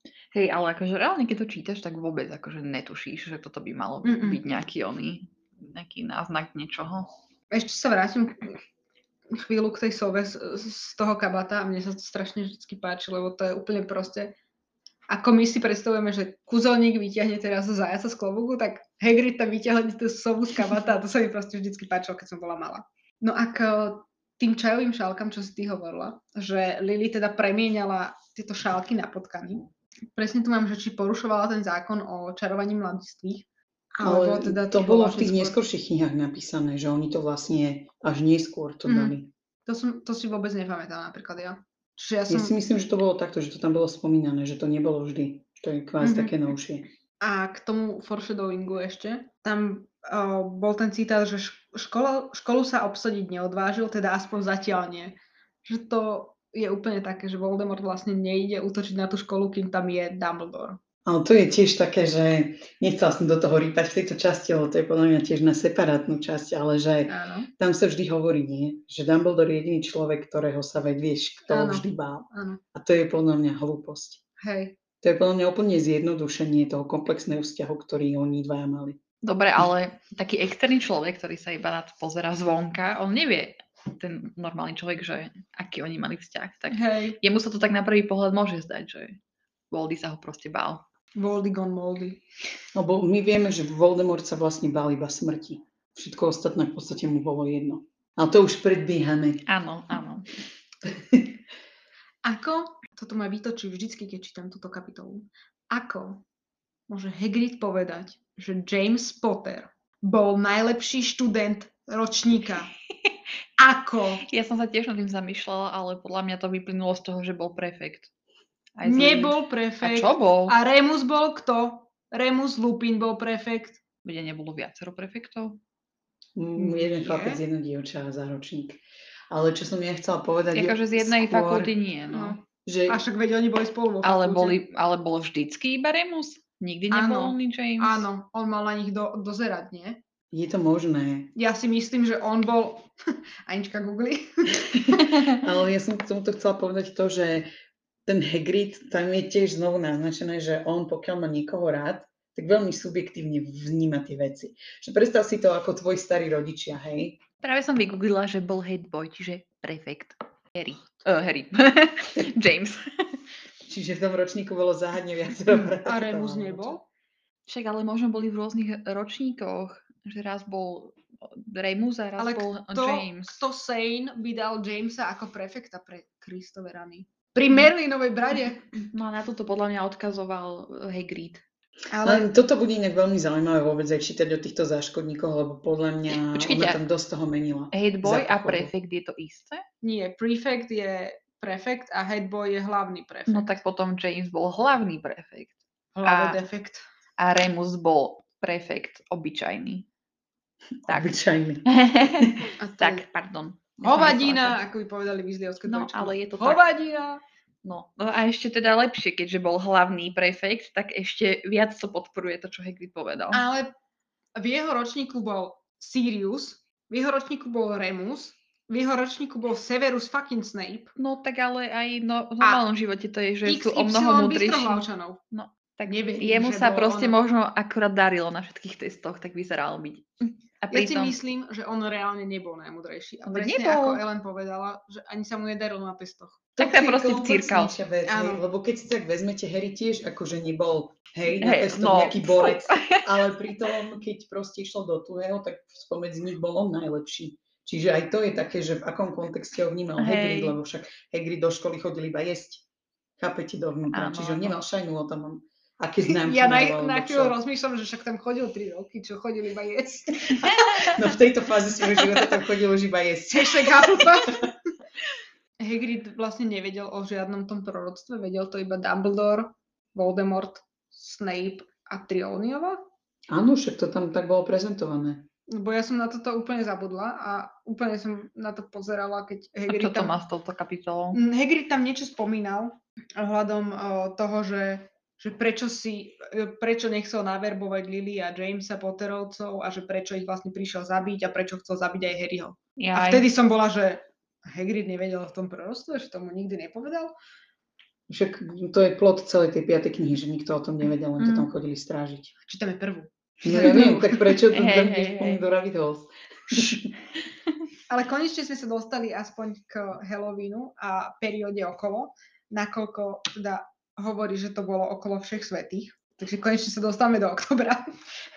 Hej, ale akože reálne, keď to čítaš, tak vôbec akože netušíš, že toto by malo Mm-mm. byť nejaký oný, nejaký náznak niečoho. Ešte sa vrátim k- chvíľu k tej sove z, z toho kabata a mne sa to strašne vždy páči, lebo to je úplne proste. Ako my si predstavujeme, že kúzelník vyťahne teraz zajaca z klobúku, tak Hagrid tam vyťahne tú sovu z kabata a to sa mi proste vždycky páčilo, keď som bola malá. No a k tým čajovým šálkam, čo si ty hovorila, že Lily teda premieniala tieto šálky na potkany. Presne tu mám, že či porušovala ten zákon o čarovaní mladistvých. Alebo Ale teda to bolo v až tých neskôr. neskorších knihách napísané, že oni to vlastne až neskôr to Mhm. dali. To, som, to si vôbec nepamätám napríklad ja. Čiže ja som... Ja si myslím, že to bolo takto, že to tam bolo spomínané, že to nebolo vždy. Že To je kvázi Mhm. také novšie. A k tomu foreshadowingu ešte, tam uh, bol ten citát, že šk- škola, školu sa obsadiť neodvážil, teda aspoň zatiaľ nie. Že to je úplne také, že Voldemort vlastne nejde útočiť na tú školu, kým tam je Dumbledore. Ale to je tiež také, že nechcela som do toho rýpať v tejto časti, lebo to je podľa mňa tiež na separátnu časť, ale že Áno, tam sa vždy hovorí nie, že Dumbledore je jediný človek, ktorého sa vedvieš, kto Áno. vždy bál. áno, A to je podľa mňa hlúposť. hej. To je podľa mňa úplne zjednodušenie toho komplexného vzťahu, ktorý oni dvaja mali. Dobre, ale taký externý človek, ktorý sa iba na to pozera zvonka, on nevie, ten normálny človek, že aký oni mali vzťah. Tak Hej, jemu sa to tak na prvý pohľad môže zdať, že Voldy sa ho proste bál. Voldy gone moldy. Lebo my vieme, že Voldemort sa vlastne bál iba smrti. Všetko ostatné v podstate mu bolo jedno. Ale to už predbiehame. Áno, áno. Ako, toto ma vytočí vždycky, keď čítam túto kapitolu, ako môže Hagrid povedať, že James Potter bol najlepší študent ročníka? Ako? Ja som sa tiež nad tým zamýšľala, ale podľa mňa to vyplynulo z toho, že bol prefekt. z- A Nebol prefekt. čo bol? A Remus bol kto? Remus Lupin bol prefekt. Bude nebolo viacero prefektov? Mm, Jeden Nie. chlapec, jedno dievča a záročník. Ale čo som ja chcela povedať... je Akože z jednej skôr, fakulty nie, no. Teda No. Že A však veď oni boli spolu vo Ale, fakulte. boli, ale bol vždycky iba Remus? Nikdy Áno, nebol oný James? Áno, on mal na nich do, dozerať, nie? je to možné. Ja si myslím, že on bol... Anička googli. Ale ja som k tomuto chcela povedať to, že ten Hagrid, tam je tiež znovu naznačené, že on pokiaľ má niekoho rád, tak veľmi subjektívne vníma tie veci. Že predstav si to ako tvoji starí rodičia, hej? Práve som vygooglila, že bol headboy, čiže prefekt. Harry. Uh, Harry. James. Čiže v tom ročníku bolo záhadne viacero Hm, A Remus nebol? Však ale možno boli v rôznych ročníkoch, že raz bol Remus a raz Ale bol Kto, James. kto Sane by dal Jamesa ako prefekta pre Kristove rany? Pri Mhm. Merlinovej brade. No a na toto podľa mňa odkazoval eh, Hagrid. Ale Ale toto bude inak veľmi zaujímavé vôbec aj čítať o týchto záškodníkoch, lebo podľa mňa Počkajte, ona a- tam dosť toho menila. Hateboy a pochodu. prefekt je to isté? nie, prefekt je prefekt a headboy je hlavný prefekt. No tak potom James bol hlavný prefekt Hlava a- defekt. a Remus bol prefekt obyčajný. Tak. Obyčajný. A to je tak, pardon. Ja som myslela, že- Hovadina, ako by povedali výzliovské No, ale je to tak. Hovadina! No, no a ešte teda lepšie, keďže bol hlavný prefekt, tak ešte viac to podporuje to, čo Hagrid povedal. Ale v jeho ročníku bol Sirius, v jeho ročníku bol Remus, v jeho ročníku bol Severus fucking Snape. No tak ale aj no, v normálnom živote to je, že sú o mnoho XY múdrejší. Bystrohlavčanov. Tak Neverím, jemu že sa bol proste on- možno akurát darilo na všetkých testoch, tak vyzeral byť. A Hm. Ja si pritom, myslím, že on reálne nebol najmudrejší. A Ale presne nebol. ako Ellen povedala, že ani sa mu nedarilo na testoch. tak Toto tam je proste vcírkal. komplexnejšia vec, hej, Áno. Lebo keď si tak vezmete, Harry tiež akože nebol hej, na Hej, testoch no, nejaký fú. borec, ale pritom, keď proste išlo do tuhého, tak spomedzi nich bol on najlepší. Čiže aj to je také, že v akom kontexte ho Hej. vnímal Hagrid, lebo však Hagrid do školy chodil iba jesť. Chápete dovnútra, Áno, čiže on áno. nemal šajnu o tom, aké známky ja na, mal, alebo na čo. chvíľu rozmýšľam, že však tam chodil 3 roky, čo chodil iba jesť. No v tejto fáze svojho života tam chodil už iba jesť. Hashtag Hufflepuff. Hagrid vlastne nevedel o žiadnom tom proroctve, vedel to iba Dumbledore, Voldemort, Snape a Triomiova. Áno, však to tam tak bolo prezentované. Lebo ja som na toto úplne zabudla a úplne som na to pozerala, keď A Hagrid čo to tam má s touto kapitolou? Mm, Hagrid tam niečo spomínal ohľadom o, toho, že, že prečo, si, e, prečo nechcel naverbovať Lily a Jamesa Potterovcov a že prečo ich vlastne prišiel zabiť a prečo chcel zabiť aj Harryho. A Jaj. vtedy som bola, že Hagrid nevedel v tom proroctve, že tomu nikdy nepovedal. Však to je plot celej tej piatej knihy, že nikto o tom nevedel, len to Mm. tam chodili strážiť. Čítame prvú. No ja viem, tak prečo to Hej, tam hej, tiež hej. do Rabbit Holes? Ale konečne sme sa dostali aspoň k Halloweenu a perióde okolo, nakoľko teda hovorí, že to bolo okolo všech svetých. Takže konečne sa dostávame do oktobra.